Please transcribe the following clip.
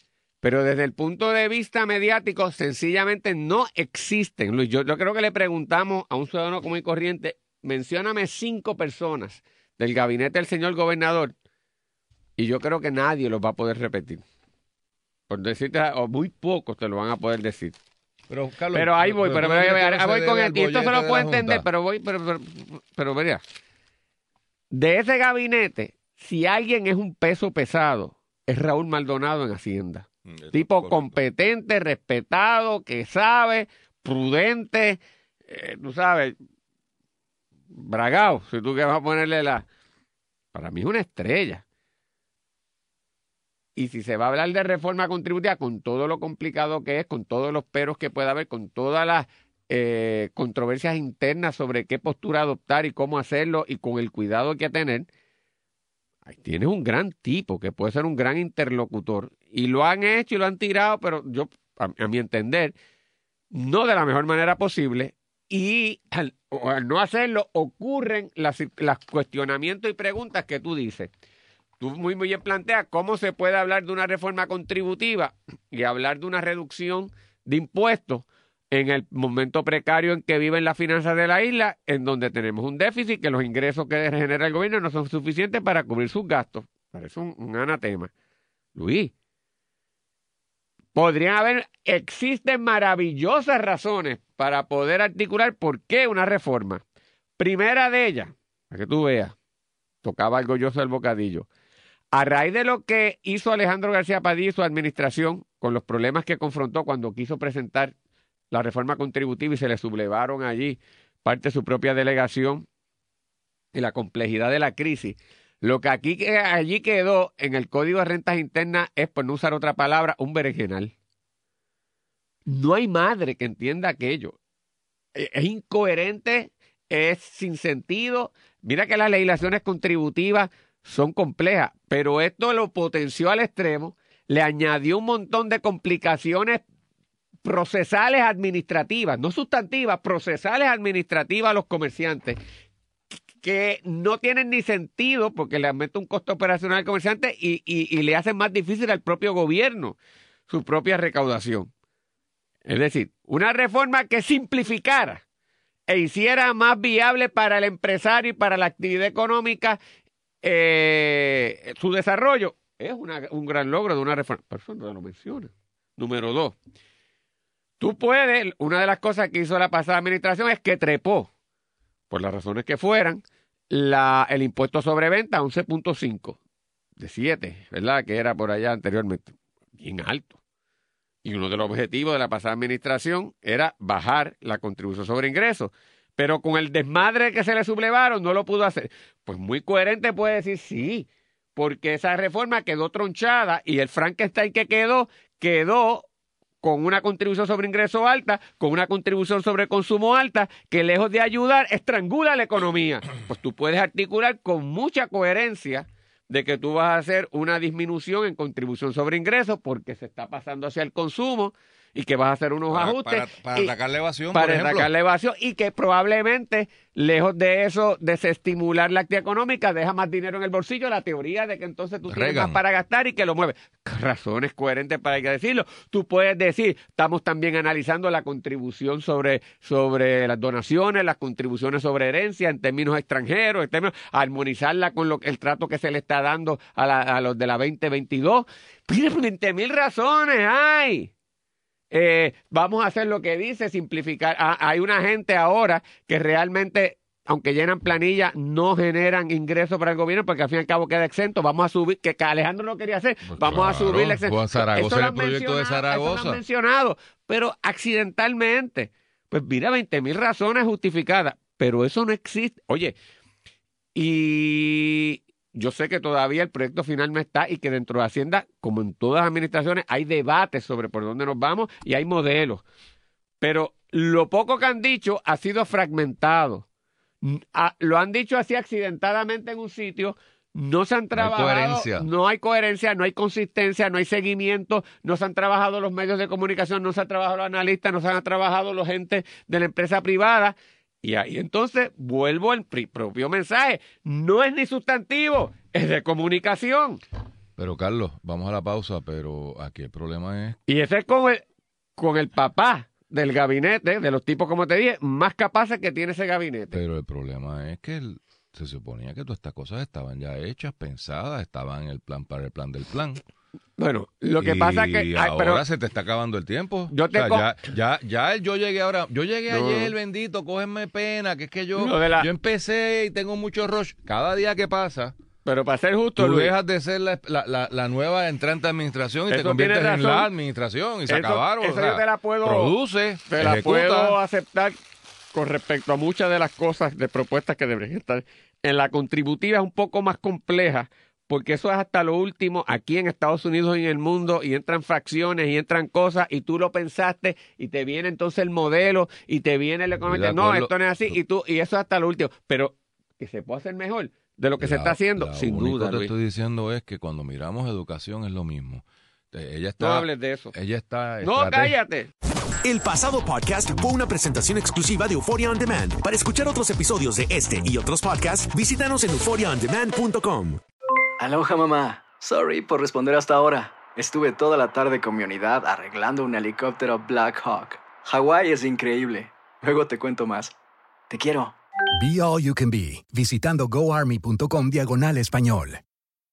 pero desde el punto de vista mediático sencillamente no existen. Luis, yo, yo creo que le preguntamos a un ciudadano común y corriente, mencióname cinco personas del gabinete del señor gobernador y yo creo que nadie los va a poder repetir. Por decirte, o muy pocos te lo van a poder decir. Pero, Carlos, pero ahí voy, pero, voy con el, y esto se lo puedo entender, pero voy, pero, pero, pero, mira, de ese gabinete, si alguien es un peso pesado, es Raúl Maldonado en Hacienda. Mm, tipo competente, respetado, que sabe, prudente, eh, tú sabes, bragado, si tú que vas a ponerle la... Para mí es una estrella. Y si se va a hablar de reforma contributiva, con todo lo complicado que es, con todos los peros que pueda haber, con todas las eh, controversias internas sobre qué postura adoptar y cómo hacerlo y con el cuidado que tener, ahí tienes un gran tipo que puede ser un gran interlocutor. Y lo han hecho y lo han tirado, pero yo, a, mi entender, no de la mejor manera posible. Y al, no hacerlo, ocurren los cuestionamientos y preguntas que tú dices. Tú muy, muy bien planteas cómo se puede hablar de una reforma contributiva y hablar de una reducción de impuestos en el momento precario en que viven las finanzas de la isla, en donde tenemos un déficit que los ingresos que genera el gobierno no son suficientes para cubrir sus gastos. Parece un, anatema. Luis, podrían haber, existen maravillosas razones para poder articular por qué una reforma. Primera de ellas, para que tú veas, tocaba algo yo el bocadillo. A raíz de lo que hizo Alejandro García Padilla y su administración con los problemas que confrontó cuando quiso presentar la reforma contributiva y se le sublevaron allí parte de su propia delegación y la complejidad de la crisis. Lo que aquí allí quedó en el Código de Rentas Internas es, por no usar otra palabra, un berenjenal. No hay madre que entienda aquello. E- Es incoherente, es sin sentido. Mira que las legislaciones contributivas son complejas, pero esto lo potenció al extremo, le añadió un montón de complicaciones procesales administrativas, no sustantivas, procesales administrativas a los comerciantes que no tienen ni sentido porque le aumenta un costo operacional al comerciante y, y- le hacen más difícil al propio gobierno su propia recaudación. Es decir, una reforma que simplificara e hiciera más viable para el empresario y para la actividad económica eh, su desarrollo es un gran logro de una reforma. Pero eso no lo menciona. Número dos, tú puedes, una de las cosas que hizo la pasada administración es que trepó, por las razones que fueran, la, el impuesto sobre venta a 11.5 de 7, ¿verdad? Que era por allá anteriormente. Bien alto. Y uno de los objetivos de la pasada administración era bajar la contribución sobre ingresos. Pero con el desmadre que se le sublevaron, no lo pudo hacer. Pues muy coherente puede decir sí, porque esa reforma quedó tronchada y el Frankenstein que quedó, quedó con una contribución sobre ingreso alta, con una contribución sobre consumo alta, que lejos de ayudar, estrangula la economía. Pues tú puedes articular con mucha coherencia de que tú vas a hacer una disminución en contribución sobre ingresos porque se está pasando hacia el consumo y que vas a hacer unos Para, ajustes. para, para y- atacar la evasión, para por ejemplo. atacar la evasión y que probablemente, lejos de eso, desestimular la actividad económica, deja más dinero en el bolsillo, la teoría de que entonces tú tienes Reagan. más para gastar y que lo mueves. Razones coherentes para que decirlo. Tú puedes decir, estamos también analizando la contribución sobre, sobre las donaciones, las contribuciones sobre herencia en términos extranjeros, en términos, armonizarla con lo, el trato que se le está dando a, la- a los de la 2022. Mire, 20 mil razones hay. Eh, vamos a hacer lo que dice, simplificar. Ah, hay una gente ahora que realmente, aunque llenan planilla, no generan ingresos para el gobierno porque al fin y al cabo queda exento. Vamos a subir, que Alejandro no quería hacer, Pues vamos a subir la exención. Juan Zaragoza Eso el proyecto de mencionado, eso lo han Zaragoza. mencionado, pero accidentalmente. Pues mira, 20 mil razones justificadas, pero eso no existe. Oye, y yo sé que todavía el proyecto final no está y que dentro de Hacienda, como en todas las administraciones, hay debates sobre por dónde nos vamos y hay modelos. Pero lo poco que han dicho ha sido fragmentado. Lo han dicho así accidentadamente en un sitio, no se han hay trabajado, coherencia. no hay coherencia, no hay consistencia, no hay seguimiento, no se han trabajado los medios de comunicación, no se han trabajado los analistas, no se han trabajado los gente de la empresa privada. Y ahí entonces vuelvo al propio mensaje. No es ni sustantivo, es de comunicación. Pero Carlos, vamos a la pausa, pero aquí el problema es Y ese es con el, con el papá del gabinete, de los tipos, como te dije, más capaces que tiene ese gabinete. Pero el problema es que el- se suponía que todas estas cosas estaban ya hechas, pensadas, estaban en el plan para el plan del plan. Bueno, lo que Y pasa es que... ay, ahora pero, se te está acabando el tiempo. Yo te O sea, ya, ya, ya yo llegué ahora, yo llegué No. ayer, bendito, cógenme pena, que es que yo, la- yo empecé y tengo mucho rush. Cada día que pasa, pero para ser justo, tú Luis, dejas de ser la, la, nueva entrante de administración y te conviertes en la administración y se Eso- acabaron. eso o sea, yo te la puedo- Produce, te la ejecuta. puedo aceptar con respecto a muchas de las cosas de propuestas que deberían estar. En la contributiva es un poco más compleja, porque eso es hasta lo último aquí en Estados Unidos y en el mundo, y entran fracciones y entran cosas, y tú lo pensaste, y te viene entonces el modelo, y te viene el economista. de No, esto no es así, y tú, y eso es hasta lo último. Pero que se puede hacer mejor de lo que se está haciendo, lo sin único duda. que te Luis. estoy diciendo es que cuando miramos educación es lo mismo. Ella No está, hables de eso. ella está No, estrate- cállate. El pasado podcast fue una presentación exclusiva de Euphoria On Demand. Para escuchar otros episodios de este y otros podcasts, visítanos en euphoriaondemand.com. Aloha mamá. Sorry por responder hasta ahora. Estuve toda la tarde con mi unidad arreglando un helicóptero Black Hawk. Hawái es increíble. Luego te cuento más. Te quiero. Be All You Can Be, visitando goarmy.com diagonal español.